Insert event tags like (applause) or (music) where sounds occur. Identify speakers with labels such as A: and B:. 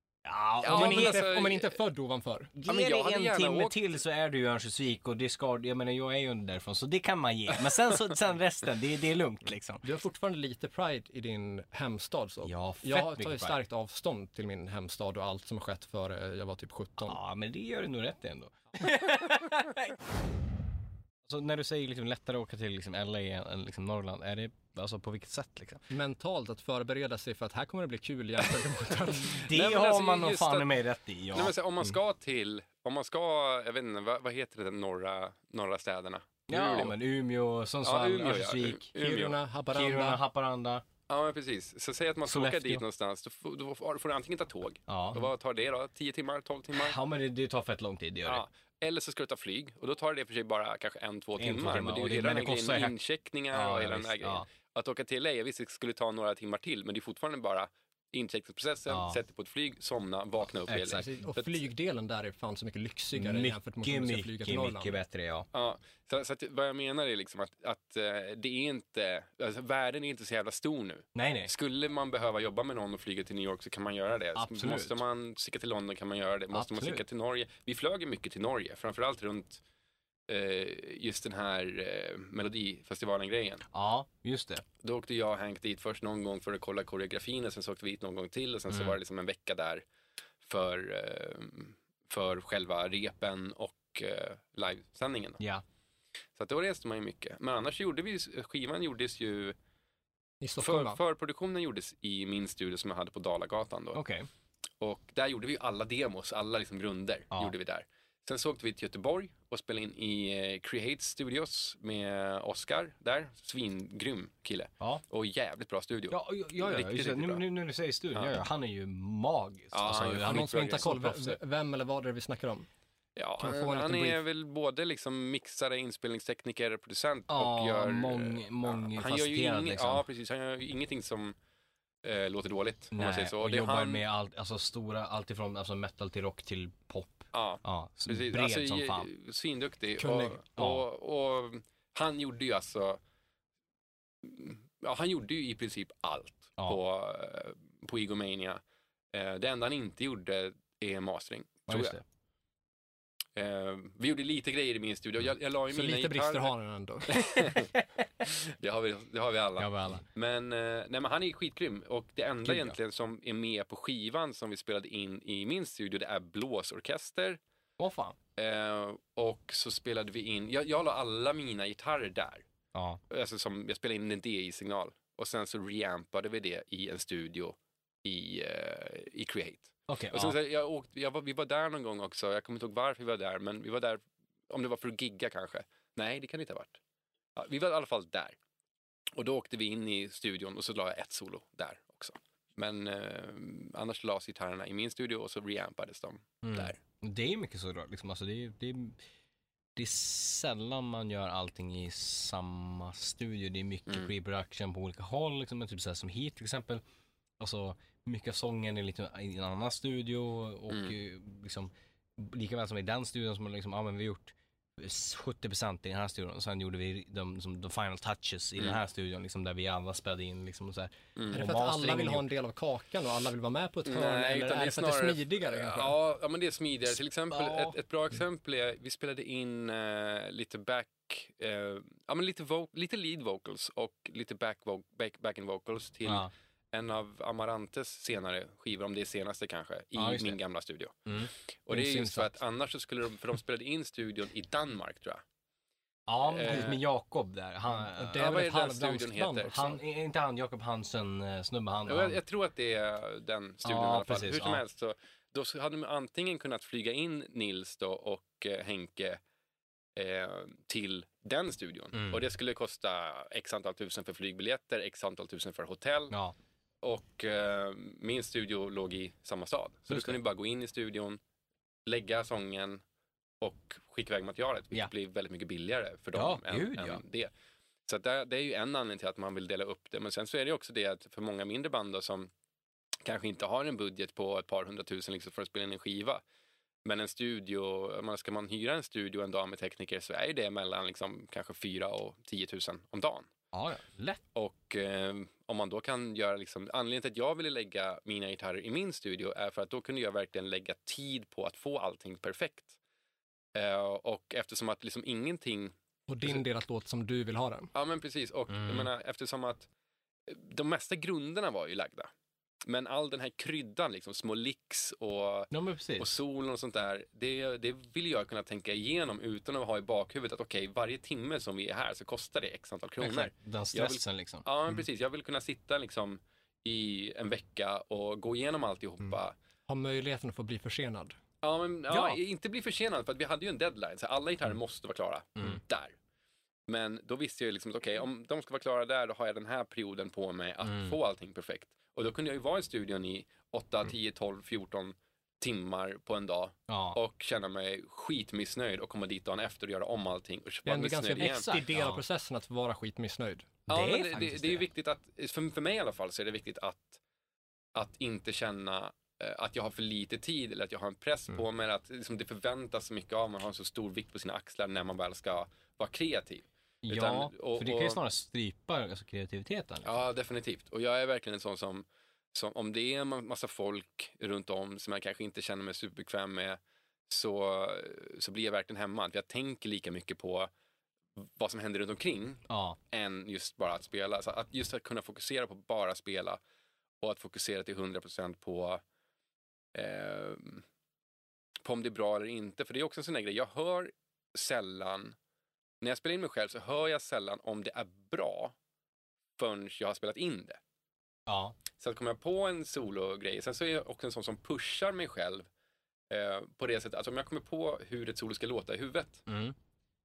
A: Ja,
B: Ja,
C: Om man,
B: men
C: inte,
B: alltså-
C: om man inte är född ovanför.
B: Ja, men
A: Ge
B: jag hade
A: dig en
B: gärna
A: timme
B: åkt.
A: till så är du i Örnsköldsvik och det ska, jag menar jag är ju därifrån så det kan man ge. Men sen, så, sen resten, det, det är lugnt liksom.
C: Du har fortfarande lite pride i din hemstad. Så.
A: Ja, fett
C: jag
A: mycket
C: tar ju
A: pride.
C: starkt avstånd till min hemstad och allt som har skett före jag var typ 17.
A: Ja, men det gör du nog rätt i (laughs) ändå. så när du säger liksom lättare att åka till liksom LA än liksom Norrland, är det alltså på vilket sätt liksom?
C: Mentalt att förbereda sig för att här kommer det bli kul jämfört med att-
A: Det
B: Nej, men
A: har
B: alltså,
A: man nog
B: just
A: fan
B: att-
A: i mig rätt i, ja.
B: Nej, men så, om
A: Mm.
B: man ska till, om man ska, jag vet inte, vad, vad heter den norra, norra städerna?
A: ja,
B: Luleå.
A: men Umeå,
B: ja,
A: Sundsvall,
B: Umeå, ja.
A: Örnsköldsvik,
B: Umeå.
C: Kiruna, Haparanda.
A: Kiruna, Haparanda.
B: Ja, men precis. Så säg att man ska åka
A: Sollefteå.
B: dit någonstans, då får, då får får du antingen ta tåg,
A: Ja.
B: och vad tar det då? 10 timmar, 12 timmar?
A: Ja, men det, det tar fett lång tid, det gör det.
B: Ja. Eller så ska du ta flyg och då tar det i och för sig bara kanske en, två
A: En, två
B: timmar.
A: timmar,
B: Men det är
A: och
B: ju
A: det-
B: hela
A: men
B: den
A: det
B: här
A: kostar
B: grejen,
A: ju-
B: incheckningar
A: Ja,
B: och
A: ja,
B: hela den här
A: visst,
B: grejen.
A: ja.
B: Att åka till LA, jag visste det skulle ta några timmar till, men det är fortfarande bara incheckningsprocessen,
A: Ja.
B: sätta på ett flyg, somna, vakna upp i LA.
A: Exakt.
C: Och
B: Så att-
C: flygdelen där är fan så mycket lyxigare jämfört med om
A: Mycket,
C: man ska flyga till
A: mycket,
C: Norrland.
A: mycket bättre, ja.
B: Ja, så, så att, vad jag menar är liksom att, att eh, det är inte, alltså, världen är inte så jävla stor nu.
A: Nej, nej.
B: Skulle man behöva jobba med någon och flyga till New York så kan man göra det.
A: Absolut.
B: Måste man sticka till London kan man göra det. Måste man
A: Absolut.
B: sticka till Norge. Vi flög ju mycket till Norge, framförallt runt eh, just den här eh, Melodifestivalen-grejen.
A: Ja, just det.
B: Då åkte jag och Hank dit först någon gång för att kolla koreografin och sen så åkte vi dit någon gång till och sen
A: Mm.
B: så var det liksom en vecka där för, eh, för själva repen och eh, livesändningen. då.
A: Ja.
B: Så att då reste man ju mycket. Men annars gjorde vi, skivan gjordes ju,
C: I Stockholm
B: för,
C: va?
B: förproduktionen gjordes i min studio som jag hade på Dalagatan då.
A: Okej.
B: Och där gjorde vi ju alla demos, alla liksom grunder
A: Ja.
B: gjorde vi där. Sen så åkte vi till Göteborg och spelade in i eh, Create Studios med Oscar där. Svingrym kille.
A: Ja.
B: Och jävligt bra studio.
A: Ja, ja, ja, ja
B: Riktigt,
A: just det.
B: riktigt
A: Nu,
B: bra.
A: nu när du säger studion, ja.
B: Ja.
A: ja, han är ju magisk. Alltså,
B: Ja, han är ju
C: För någon som
B: skitbra
C: inte har koll,
A: grej. Så
C: v- vem eller vad är det vi snackar om?
B: Ja,
C: Kan få en
B: han, han
C: liten
B: är
C: brief.
B: väl både liksom mixare, inspelningstekniker, producent
A: Ja,
B: och gör...
A: mång-
B: eh, han gör ju
A: mångfacetterad,
B: inget,
A: liksom.
B: Ja, precis. Han gör ju ingenting som eh, låter dåligt, om man
A: Nej,
B: säger så.
A: och
B: Det är
A: jobbar
B: han-
A: med allt, alltså stora, allt ifrån alltså metal till rock till pop.
B: Ja,
A: Ja, så
B: precis.
A: bred
B: Alltså,
A: som
B: i-
A: fan.
B: Svinduktig. Och,
C: Kunnig.
A: Ja.
B: och, och han gjorde ju alltså... Ja, han gjorde ju i princip allt
A: Ja.
B: på, eh, på Egomania. Eh, det enda han inte gjorde är mastering,
A: Ja,
B: tror
A: just
B: jag.
A: det.
B: Eh, vi gjorde lite grejer i min studio.
A: Mm.
B: Jag, jag la ju
C: Så
B: mina
C: lite brister
B: gitarrer-
C: har han ändå.
B: Det har vi, det har vi alla.
A: Ja, väl alla.
B: Men, eh, nej, men han är skitgrym och det enda
A: Gud, ja.
B: egentligen som är med på skivan som vi spelade in i min studio det är blåsorkester
A: Åh fan.
B: eh, och så spelade vi in, jag, jag la alla mina gitarrer där.
A: Ja,
B: Alltså som, jag spelade in en DI-signal och sen så reampade vi det i en studio i, eh, i Create.
A: okej.
B: Och sen,
A: ja.
B: så, jag åkte, jag var, vi var där någon gång också, jag kommer inte ihåg varför vi var där, men vi var där, om det var för att gigga kanske. Nej, det kan det inte ha varit. Ja, vi var i alla fall där. Och då åkte vi in i studion och så la jag ett solo där också. Men eh, annars lades gitarrerna i min studio och så reampades de
A: Mm.
B: där.
A: Det är mycket så då, liksom. Alltså, det, är, det, är, det är sällan man gör allting i samma studio. Det är mycket
B: Mm.
A: pre-production på olika håll, liksom. Men typ så här, som hit till exempel. Alltså, mycket av sången är lite i en annan studio och
B: Mm.
A: eh, liksom, lika väl som i den studion som man liksom, ja men vi har gjort 70% i den här studion och sen gjorde vi de, som, de final touches i
B: Mm.
A: den här studion liksom, där vi alla spelade in liksom och så här.
C: Är det
A: Och
C: för att alla
A: masteringen
C: vill ha
A: gjord.
C: en del av kakan och alla vill vara med på ett hörn? eller
B: Mm. utan
C: är det för att det är
B: snarare-
C: smidigare kanske? Mm.
B: Ja, ja, men det är smidigare. Till exempel,
A: Ja.
B: ett, ett bra exempel är, vi spelade in eh, lite back, eh, ja men lite, vo- lite lead vocals och lite back, vo- back, back in vocals till
A: Ja.
B: en av Amarantes senare skivor, om det är senaste kanske, i
A: Ja, just det.
B: min gamla studio.
A: Mm.
B: Och det är just för
A: Intressant.
B: att annars så skulle de, för de spelade in studion i Danmark tror jag.
A: Ja,
B: Eh. Mm,
A: precis, med Jakob där. Han,
C: Och det
B: Ja,
C: är
B: vad
C: väl
B: är
C: ett
B: det den
C: halvdanskt
B: studion
C: band
B: heter?
C: också?
A: han, är inte han Jakob Hansen, eh, snubbe han?
B: Och Jag,
A: han
B: jag tror att det är eh, den studion
A: Ja,
B: i alla fall.
A: precis,
B: Hur som
A: ja.
B: helst så då så hade de antingen kunnat flyga in Nils då och eh, Henke eh, till den studion.
A: Mm.
B: Och det skulle kosta x antal tusen för flygbiljetter, x antal tusen för hotell.
A: ja.
B: Och eh, min studio låg i samma stad. Så
A: Just
B: du kunde bara gå in i studion, lägga sången och skicka iväg materialet. Vilket
A: Ja.
B: blir väldigt mycket billigare för
A: Ja,
B: dem än,
A: gud,
B: än
A: ja.
B: det. Så att där, det är ju en anledning till att man vill dela upp det. Men sen så är det ju också det att för många mindre band då, som kanske inte har en budget på ett par hundratusen liksom för att spela in en skiva. Men en studio, jag menar, ska man hyra en studio en dag med tekniker så är ju det mellan liksom kanske fyra och 10 000 om dagen.
C: Ja, ja. Lätt.
B: Och eh, om man då kan göra liksom, anledningen till att jag ville lägga mina gitarrer i min studio är för att då kunde jag verkligen lägga tid på att få allting perfekt. Eh, och eftersom att liksom ingenting,
C: Och din del att låta som du vill ha den.
B: ja men precis, och jag
A: Mm.
B: menar eftersom att eh, de mesta grunderna var ju lagda. Men all den här kryddan, liksom, små licks och
A: Ja, men precis.
B: och solen och sånt där, det, det vill jag kunna tänka igenom utan att ha i bakhuvudet att okej, varje timme som vi är här så kostar det x antal kronor.
A: Exakt. Den stressen liksom.
B: Ja, men precis. Jag vill kunna sitta liksom i en vecka och gå igenom alltihopa.
C: Ha möjligheten att få bli försenad.
B: Ja, men ja,
A: Ja.
B: inte bli försenad för att vi hade ju en deadline. Så alla gitarrer måste vara klara där. Men då visste jag ju liksom att okej, om de ska vara klara där, då har jag den här perioden på mig att få allting perfekt. Och då kunde jag ju vara i studion i 8, 10, 12, 14 timmar på en dag
A: Ja.
B: och känna mig skitmissnöjd och komma dit dagen efter och göra om allting och
C: Det är
B: vara
C: ändå ganska
B: missnöjd igen.
C: viktig del av
A: Ja.
C: processen att vara skitmissnöjd.
B: Ja,
A: Det är
B: men det, det,
A: faktiskt
B: det är ju
A: det.
B: viktigt att, för, för mig i alla fall så är det viktigt att, att inte känna eh, att jag har för lite tid eller att jag har en press
A: Mm.
B: på mig, eller att liksom, det förväntas så mycket av mig, man har en så stor vikt på sina axlar när man väl ska vara kreativ. Utan-
A: ja,
B: och-
A: för det kan ju
B: och-
A: snarare strypa alltså, kreativiteten. liksom.
B: Ja, definitivt. Och jag är verkligen en sån som, som om det är en ma- massa folk runt om som jag kanske inte känner mig superbekväm med, så, så blir jag verkligen hemma. För Jag tänker lika mycket på vad som händer runt omkring
A: Ja.
B: än just bara att spela. Så att just att kunna fokusera på bara spela och att fokusera till 100% på, eh, på om det är bra eller inte. För det är också en sån där grej, jag hör sällan, när jag spelar in mig själv så hör jag sällan om det är bra förrän jag har spelat in det.
A: ja.
B: Så att kommer jag på en sologrej, sen så är jag också en sån som pushar mig själv eh, på det sättet att om jag kommer på hur ett solo ska låta i huvudet
A: Mm.